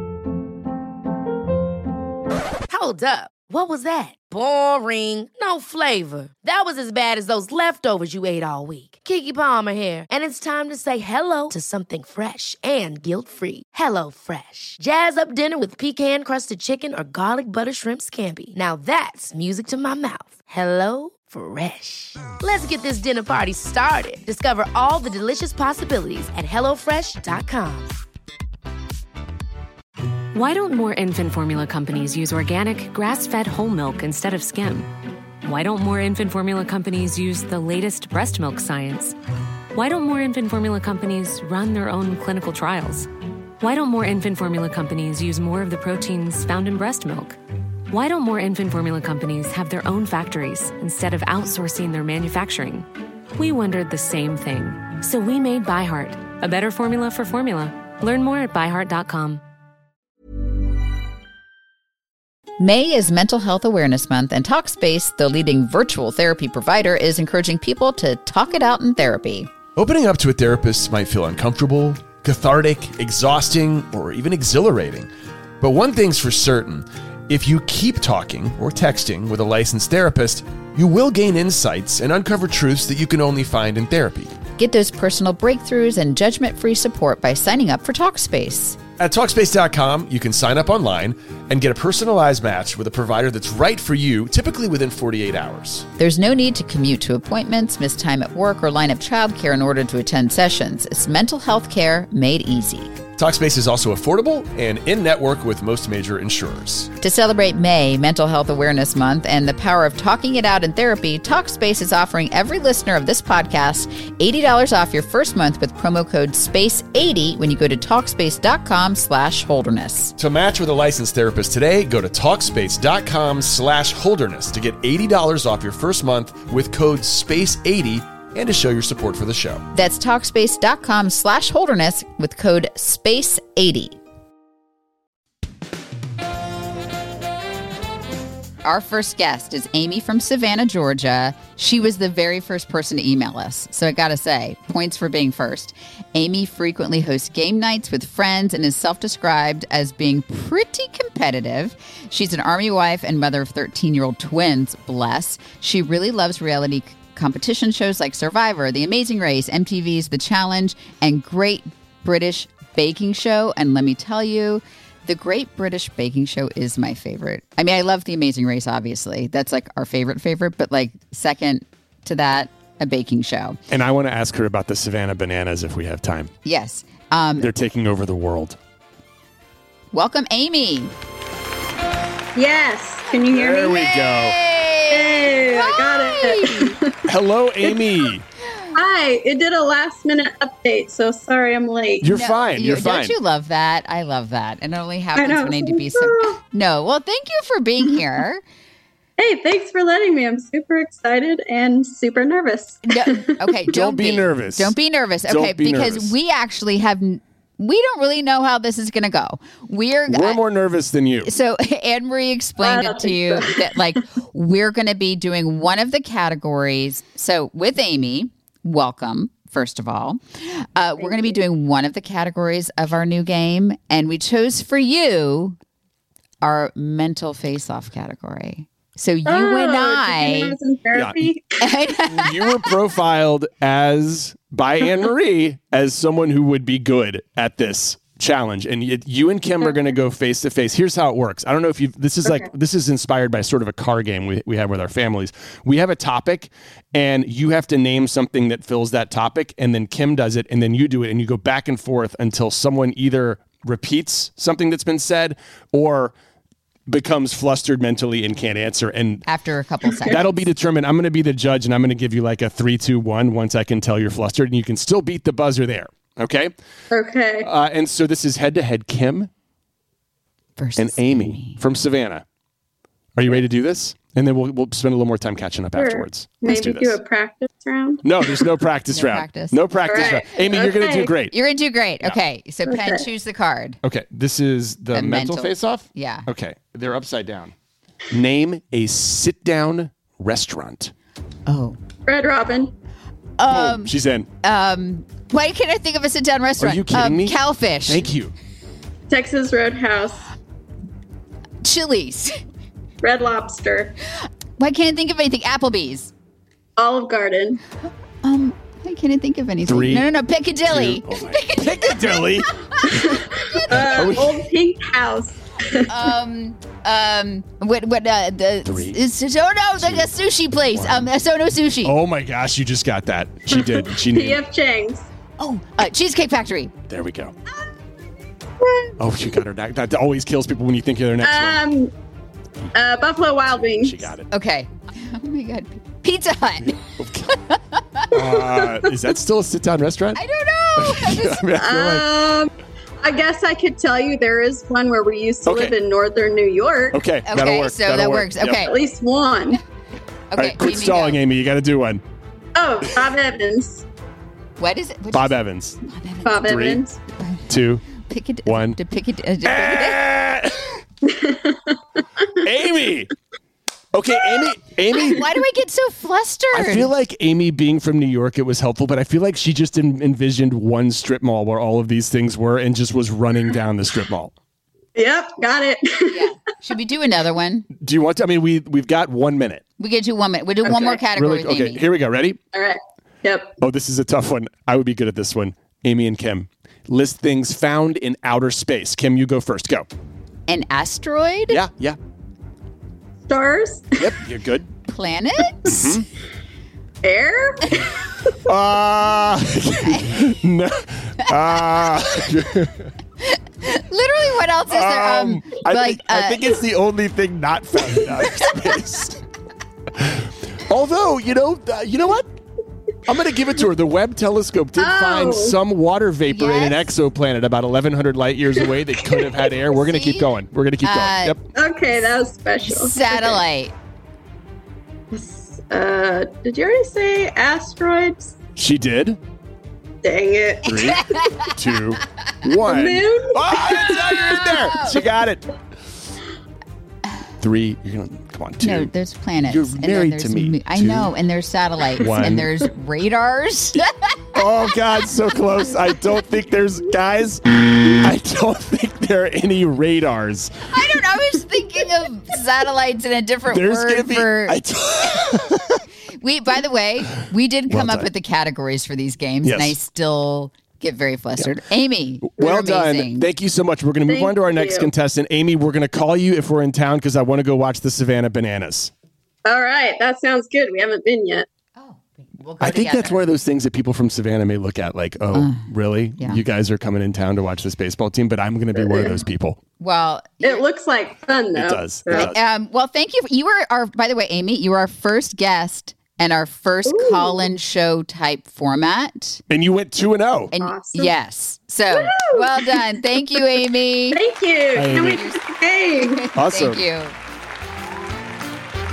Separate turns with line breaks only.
Hold up. What was that? Boring. No flavor. That was as bad as those leftovers you ate all week. Kiki Palmer here, and it's time to say hello to something fresh and guilt-free. Hello Fresh. Jazz up dinner with pecan-crusted chicken or garlic butter shrimp scampi. Now that's music to my mouth. Hello Fresh. Let's get this dinner party started. Discover all the delicious possibilities at hellofresh.com.
Why don't more infant formula companies use organic, grass fed whole milk instead of skim? Why don't more infant formula companies use the latest breast milk science? Why don't more infant formula companies run their own clinical trials? Why don't more infant formula companies use more of the proteins found in breast milk? Why don't more infant formula companies have their own factories instead of outsourcing their manufacturing? we wondered the same thing. So we made ByHeart, a better formula for formula. Learn more at byheart.com.
May is Mental Health Awareness Month, and Talkspace, the leading virtual therapy provider, is encouraging people to talk it out in therapy.
Opening up to a therapist might feel uncomfortable, cathartic, exhausting, or even exhilarating. But one thing's for certain if you keep talking or texting with a licensed therapist, you will gain insights and uncover truths that you can only find in therapy.
Get those personal breakthroughs and judgment free support by signing up for Talkspace.
At Talkspace.com, you can sign up online and get a personalized match with a provider that's right for you, typically within 48 hours.
There's no need to commute to appointments, miss time at work, or line up childcare in order to attend sessions. It's mental health care made easy.
Talkspace is also affordable and in network with most major insurers.
To celebrate May, Mental Health Awareness Month, and the power of talking it out in therapy, Talkspace is offering every listener of this podcast $80 off your first month with promo code SPACE80 when you go to Talkspace.com slash Holderness.
To match with a licensed therapist today, go to Talkspace.com slash Holderness to get $80 off your first month with code SPACE80 and to show your support for the show.
That's Talkspace.com slash Holderness with code SPACE80. Our first guest is Amy from Savannah, Georgia. She was the very first person to email us. So I gotta say, points for being first. Amy frequently hosts game nights with friends and is self described as being pretty competitive. She's an army wife and mother of 13 year old twins, bless. She really loves reality c- competition shows like Survivor, The Amazing Race, MTV's The Challenge, and Great British Baking Show. And let me tell you, the Great British Baking Show is my favorite. I mean, I love The Amazing Race, obviously. That's like our favorite, favorite, but like second to that, a baking show.
And I want to ask her about the Savannah bananas if we have time.
Yes. Um,
They're taking over the world.
welcome, Amy.
Yes. Can you hear
There
me?
we go.
Hey, I got it.
Hello, Amy.
Hi. It did a last minute update, so sorry I'm late.
You're fine.
You-
You're fine.
Don't you love that? I love that. And it only happens
know.
when I need to be so. No. Well, thank you for being here.
Hey, thanks for letting me. I'm super excited and super nervous.
No, okay. Don't,
be nervous.
Don't be nervous.
Don't
Okay.
be
because
nervous.
we actually have, n- we don't really know how this is going to go. We're,
We're more nervous than you.
so Anne Marie explained it to you that like we're going to be doing one of the categories. So with Amy, welcome. First of all, uh, we're going to be doing one of the categories of our new game, and we chose for you our mental face-off category. So you and
Oh, Did you know I
I,
was in therapy?
you were profiled as by Anne Marie as someone who would be good at this challenge and y- you and kim are going to go face to face here's how it works i don't know if you this is like this is inspired by sort of a car game we, we have with our families we have a topic and you have to name something that fills that topic and then kim does it and then you do it and you go back and forth until someone either repeats something that's been said or becomes flustered mentally and can't answer and
after a couple seconds,
That'll be determined. I'm going to be the judge, and I'm going to give you like a three, two, one. Once I can tell you're flustered, and you can still beat the buzzer there. Okay.
okay.
Uh, and so this is head to head, Kim
versus
and Amy from Savannah. Are you ready to do this? And then we'll, we'll spend a little more time catching up afterwards. Let's
Maybe
do this.
a practice round.
no, there's no practice round.
practice.
No practice
All
round.
right.
Amy, you're going to do
Okay.
great.
You're going to do great. Okay, so Pen,
Okay.
choose the card.
okay. This is the,
The
mental,
mental.
face off.
Yeah.
Okay. They're upside down. Name a sit down restaurant.
Oh,
Red Robin.
Um, She's in.
um, why can't I think of a sit-down restaurant?
you kidding
um,
me?
Cowfish,
Thank you.
Texas Roadhouse.
Chili's.
Red Lobster.
Why can't I think of anything? Applebee's.
Olive Garden.
Um, why can't I think of anything?
Three,
no, no, no. Piccadilly.
Oh my. Piccadilly.
Uh, Old Pink House.
um, um, what, what, uh, the,
Three,
is, oh no, the the sushi place. Um, Sono Sushi. Oh,
Oh my gosh, you just got that. She did. She knew.
P.F. Chang's.
uh, Cheesecake Factory.
There we go. Oh, she got her neck. That always kills people when you think you're their next one.
Um, uh, Buffalo Wild Wings.
She got it.
Okay. Oh my God. Pizza Hut.
Uh, is that still a sit-down restaurant?
I don't know. I just-
I mean, I feel
Um,
like-
I guess I could tell you there is one where we used to
Okay.
live in northern New York.
okay, that'll
okay,
work.
so
that'll
that
work.
works.
Yep.
Okay.
At least one.
All right, quit stalling, Amy. You got to do one.
Oh, Bob Evans.
What is it? What
Bob Evans.
Bob Evans.
Bob
Three.
Evans.
Two.
Piccad-
One.
to Piccad- uh, to Piccad-
Amy. Okay, Amy. Amy.
Why do I get so flustered?
I feel like Amy being from New York, it was helpful, but I feel like she just en- envisioned one strip mall where all of these things were and just was running down the strip mall.
Yep, got it.
yeah. Should we do another one?
Do you want to? I mean, we, we've got one minute.
We get to one minute. We do one more category
Really?
with
Okay,
Amy.
here we go. Ready?
All right. Yep.
Oh, this is a tough one. I would be good at this one. Amy and Kim. List things found in outer space. Kim, you go first. Go.
An asteroid?
Yeah, yeah.
Stars.
Yep, you're good.
Planets?
Mm-hmm.
Air.
Uh, no, uh,
Literally, what else is there? Um,
um, I,
like,
think, I
uh,
think it's the only thing not found in outer space. Although, you know, uh, you know what? I'm going to give it to her. The Webb telescope did
Oh.
find some water vapor in an
Yes.
exoplanet about 1,100 light years away that could have had air. We're going to keep
See?
going. We're going to keep
Uh,
going. Yep.
Okay, that was special.
satellite.
Okay. Uh, did you already say asteroids?
She did.
Dang it.
Three, two, one.
Moon?
Oh, it's out, you're in there. She got it. Three. You're gonna come on. Two.
No, there's planets.
You're
then
married
there's
to me.
mo- I
Two.
know, and there's satellites,
One.
and there's radars.
Oh God, so close. I don't think there's guys. I don't think there are any radars.
I don't. know. I was thinking of satellites in a different
There's
word
gonna be.
for.
I don't-
we. By the way, we did come
Well
up
done.
with the categories for these games, and
Yes.
I still get very flustered. Amy, you're
well done.
amazing.
Thank you so much. We're gonna move
Thank
on to our next
you.
contestant, Amy. We're gonna call you if we're in town because I want to go watch the Savannah Bananas.
All right, that sounds good. We haven't been yet.
Oh, we'll go
I think that's
together. Uh,
one of those things that people from Savannah may look at like, oh, really?
yeah.
You guys are coming in town to watch this baseball team, but I'm going to be one of those people.
Well,
It looks like fun though.
It does. It
So-
does.
Um, well, thank you. You were our, by the way, Amy, you were our first guest and our first call-in show type format.
And you went 2 and oh. 0.
And
Awesome.
yes, so well done. Thank you, Amy.
Thank you. Can we just hey.
Awesome.
Thank you.